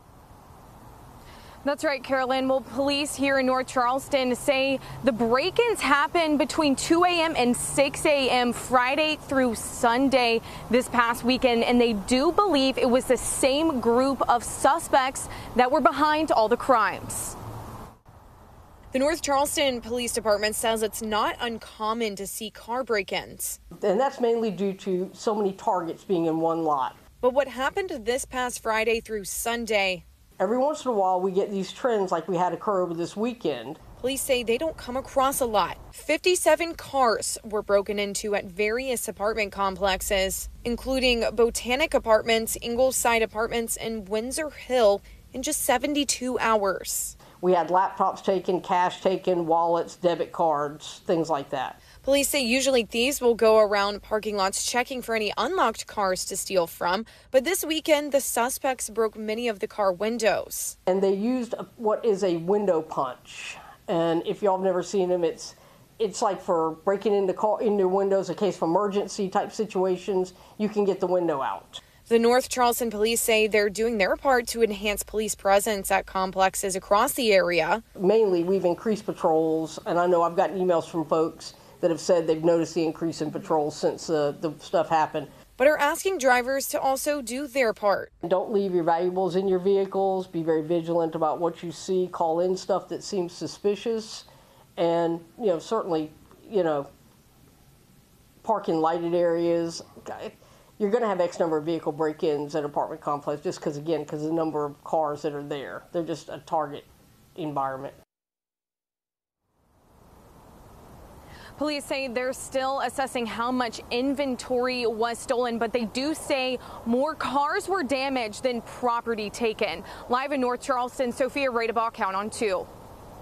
That's right, Carolyn. Well, police here in North Charleston say the break-ins happened between 2 a.m. and 6 a.m. Friday through Sunday this past weekend, and they do believe it was the same group of suspects that were behind all the crimes. The North Charleston Police Department says it's not uncommon to see car break-ins. And that's mainly due to so many targets being in one lot. But what happened this past Friday through Sunday Every once in a while, we get these trends like we had occur over this weekend. Police say they don't come across a lot. 57 cars were broken into at various apartment complexes, including Botanic Apartments, Ingleside Apartments, and Windsor Hill in just 72 hours. We had laptops taken, cash taken, wallets, debit cards, things like that. Police say usually thieves will go around parking lots checking for any unlocked cars to steal from, but this weekend the suspects broke many of the car windows. And they used what is a window punch. And if y'all have never seen them, it's it's like for breaking into car into windows, a case of emergency type situations, you can get the window out. The North Charleston police say they're doing their part to enhance police presence at complexes across the area. Mainly, we've increased patrols, and I know I've gotten emails from folks that have said they've noticed the increase in patrols since uh, the stuff happened. But are asking drivers to also do their part. Don't leave your valuables in your vehicles. Be very vigilant about what you see. Call in stuff that seems suspicious. And, you know, certainly, you know, park in lighted areas you're going to have X number of vehicle break-ins at apartment complex just because, again, because the number of cars that are there. They're just a target environment. Police say they're still assessing how much inventory was stolen, but they do say more cars were damaged than property taken. Live in North Charleston, Sophia Radabach, Count on 2.